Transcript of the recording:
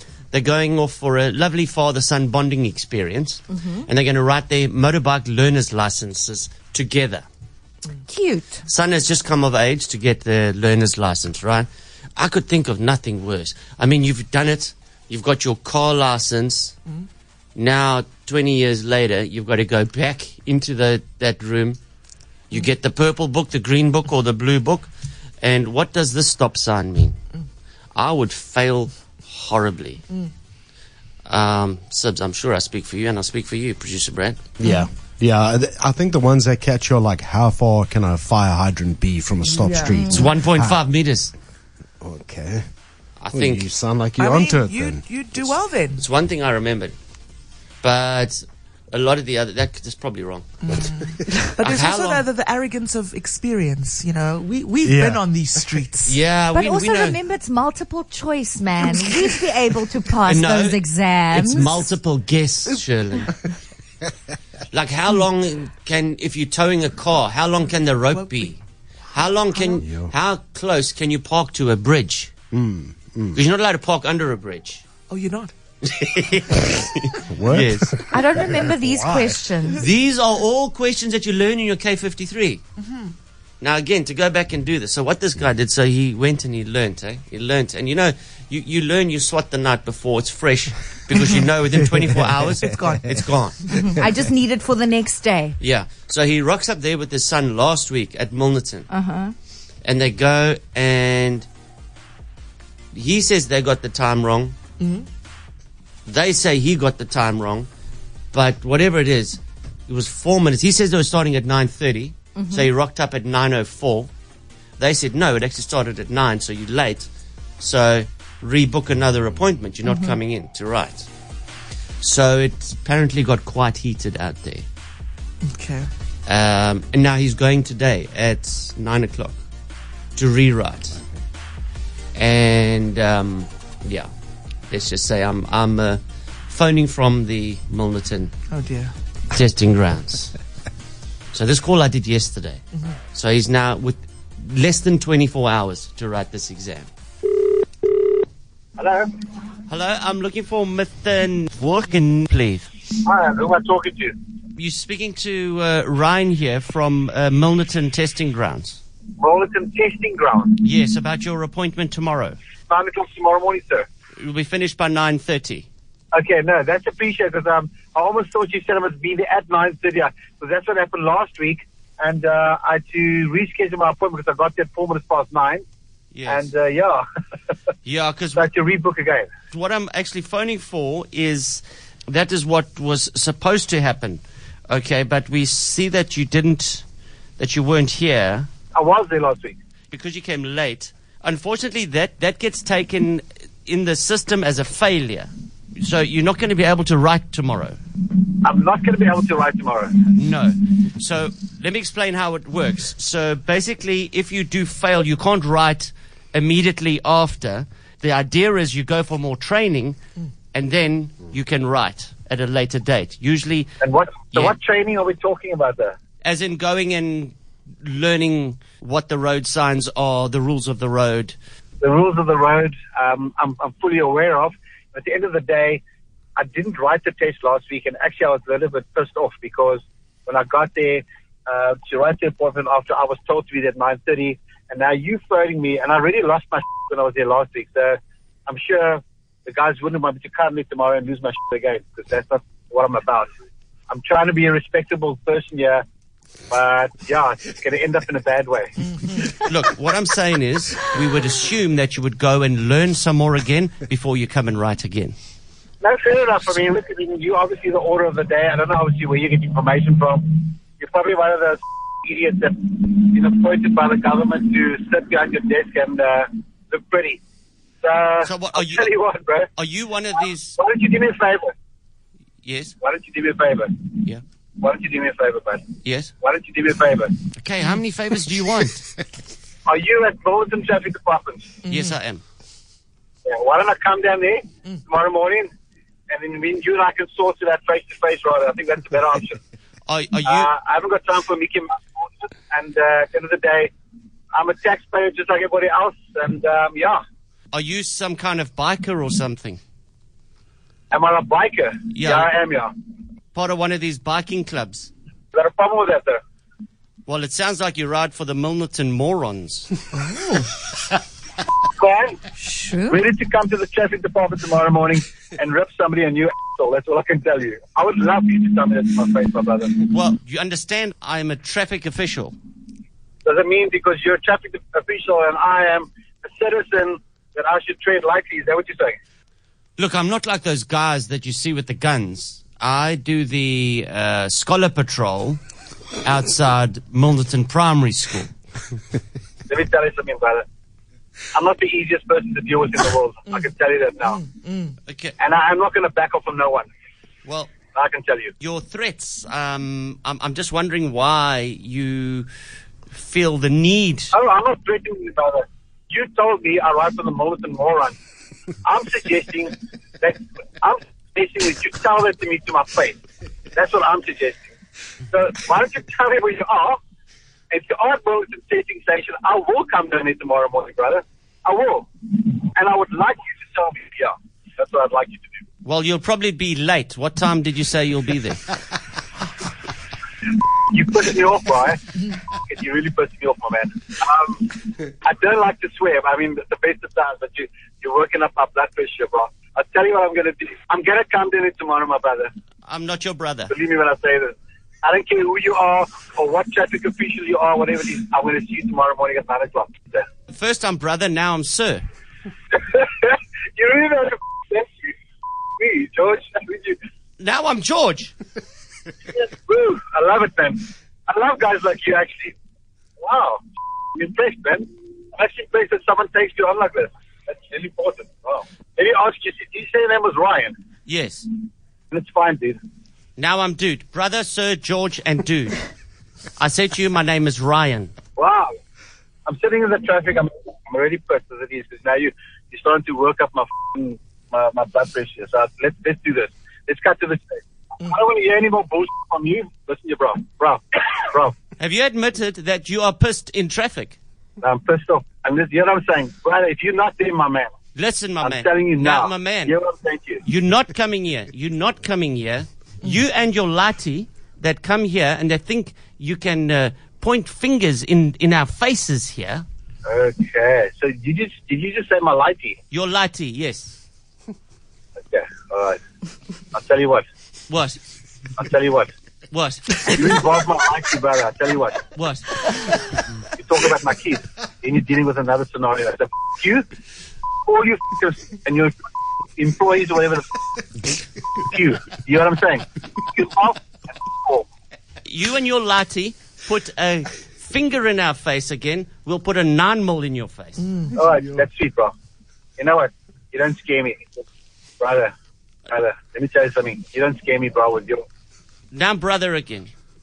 they're going off for a lovely father son bonding experience, and they're going to write their motorbike learner's licenses together. Cute. Son has just come of age to get the learner's license, right? I could think of nothing worse. I mean, you've done it, you've got your car license. Now, 20 years later, you've got to go back into the, that room. You get the purple book, the green book, or the blue book. And what does this stop sign mean? I would fail horribly. Um, Sibs, I'm sure I speak for you, and I speak for you, producer Brad. Yeah. Yeah, th- I think the ones that catch you are like, how far can a fire hydrant be from a stop Yeah. street? It's 1.5 meters. Okay. I Well, think you sound like you're I mean, onto it you, then. you do well then. It's one thing I remembered, but a lot of the other that that's probably wrong. Mm. But there's How also long- the, the, the arrogance of experience. You know, we we've Yeah. been on these streets. yeah, But Oh, we, also we know remember, it's multiple choice, man. We'd be able to pass No, those exams. it's multiple guests, Shirley. like how long can if you're towing a car? How long can the rope be? How long can how close can you park to a bridge? Because you're not allowed to park under a bridge. Oh, you're not. What? Yes, I don't remember these questions. these are all questions that you learn in your K53. Now, again, to go back and do this. So, what this guy did, so he went and he learnt, eh? He learnt. And you know, you, you learn you swat the night before it's fresh because you know within 24 hours it's gone. It's gone. I just need it for the next day. Yeah. So he rocks up there with his son last week at Milnerton. Uh huh. And they go and he says they got the time wrong. Mm-hmm. They say he got the time wrong, but whatever it is, it was four minutes. He says they were starting at nine so he rocked up at nine oh four. They said no, it actually started at nine, so you're late. So rebook another appointment. You're not coming in to write. So it apparently got quite heated out there. Okay. Um, and now he's going today at nine o'clock to rewrite. And um, yeah, let's just say I'm I'm uh, phoning from the Milnerton Oh dear. testing grounds. so this call I did yesterday. So he's now with less than 24 hours to write this exam. Hello. Hello, I'm looking for Mr. Walken, please. Hi, who am I talking to? You're speaking to uh, Ryan here from uh, Milnerton Testing Grounds. Rollerton Testing Ground. Yes, about your appointment tomorrow. 9 o'clock tomorrow morning, sir. We'll be finished by nine thirty. Okay, no, that's appreciated because um, I almost thought you said I must be there at 9.30 because that's what happened last week. And uh, I had to reschedule my appointment because I got there at 4 minutes past 9. Yes. And uh, yeah, yeah, because so I had to rebook again. what I'm actually phoning for is that is what was supposed to happen. Okay, but we see that you didn't, that you weren't here I was there last week. because you came late. Unfortunately, that that gets taken in the system as a failure. So you're not going to be able to write tomorrow. I'm not going to be able to write tomorrow. No. So let me explain how it works. So basically, if you do fail, you can't write immediately after. The idea is you go for more training, and then you can write at a later date. Usually, And what, so Yeah. what training are we talking about there? as in going and learning what the road signs are, the rules of the road. the rules of the road um, I'm, I'm fully aware of. At the end of the day, I didn't write the test last week, and actually I was a little bit pissed off because when I got there uh, to write the appointment after I was told to be there at 9:30, and now you phoning me, and I really lost my when I was there last week. So I'm sure the guys wouldn't want me to come here tomorrow and lose my again because that's not what I'm about. I'm trying to be a respectable person here, but yeah, it's going to end up in a bad way. Look, what I'm saying is, we would assume that you would go and learn some more again before you come and write again. No, fair enough. I mean, look, I mean, you obviously the order of the day. I don't know obviously where you get information from. You're probably one of those idiots that's been appointed by the government to sit behind your desk and uh, look pretty. So, So what, are I'll you- tell you what, bro. Are you one of these? Why don't you do me a favor? Yes. Why don't you do me a favor? Yeah. Why don't you do me a favor, bud? Yes. Why don't you do me a favor? Okay. How many favors do you want? Are you at Bulletin Traffic Department? Yes, I am. Yeah, why don't I come down there Mm. tomorrow morning? And then me and you and I can sort it out face to face, rather. I think that's a better option. Are, are you? Uh, I haven't got time for Mickey Mouse. And uh, at the end of the day, I'm a taxpayer just like everybody else. And um, yeah, Are you some kind of biker or something? Am I a biker? Yeah. I am, yeah. Part of one of these biking clubs? Is there a problem with that, though? Well, it sounds like you ride for the Milnerton morons. Fine. Sure. Ready to come to the traffic department tomorrow morning and rip somebody a new asshole. That's all I can tell you. I would love you to tell me that to my face, my brother. well, you understand I am a traffic official. Does it mean because you're a traffic official and I am a citizen that I should tread lightly? Is that what you're saying? Look, I'm not like those guys that you see with the guns. I do the uh, scholar patrol outside Milnerton Primary School. Let me tell you something, brother. I'm not the easiest person to deal with in the world. I can tell you that now. Okay, And I, I'm not going to back off from no one. well, I can tell you. your threats, um, I'm, I'm just wondering why you feel the need. Oh, I'm not threatening you, brother. You told me I ride for the militant moron. I'm suggesting that I'm suggesting that you tell that to me to my face. That's what I'm suggesting. So why don't you tell me where you are? If you are at militant testing station, I will come down here tomorrow morning, brother. I will. And I would like you to tell me here. That's what I'd like you to do. Well, you'll probably be late. What time did you say you'll be there? You pissed me off, Brian. And you really pissed me off, my man. Um, I don't like to swear. but I mean, the best of times, but you, you're working up my blood pressure, bro. I'll tell you what I'm going to do. I'm going to come down here tomorrow, my brother. I'm not your brother. Believe me when I say this. I don't care who you are or what traffic official you are, whatever it is. I'm going to see you tomorrow morning at 9 o'clock. Yeah. First I'm brother, now I'm sir. you really know the that's you. Me, George. I mean, you- Now I'm George. Yes, woo. I love it, man. I love guys like you, actually. Wow. I'm impressed, man. I'm actually impressed that someone takes you on like this. That's really important. Wow. Let me ask you, did you say your name was Ryan? Yes. That's fine, dude. Now I'm dude. Brother, sir, George, and dude. I said to you, my name is Ryan. Wow. I'm sitting in the traffic. I'm, I'm already pissed as it is because now you, you're starting to work up my f***ing- my, my blood pressure. So let's, let's do this. Let's cut to the chase. I don't want to hear any more bullshit from you. Listen, you bro. Bro. Bro. Have you admitted that you are pissed in traffic? I'm pissed off. I'm just, you know what I'm saying? Brother, if you're not there, my man, Listen, my I'm man. telling you now. Now, my man. You know what I'm saying to you? You're not coming here. You're not coming here. You and your latte that come here and they think you can uh, point fingers in, in our faces here. Okay. So you just did you just say my lighty? Your latte, yes. Okay. All right. I'll tell you what. What? I'll tell you what. What? You involve my lighty, brother. I'll tell you what. what? You talk about my kids, then you're dealing with another scenario. So f- you, f- all you f- and your f- employees or whatever. The f- you. You know what I'm saying? You off and f- off. You and your latte put a finger in our face again. We'll put a nine mil in your face. All right, that's sweet, bro. You know what? You don't scare me, brother. Brother, let me tell you something. You don't scare me, bro. With your, Now, brother, again.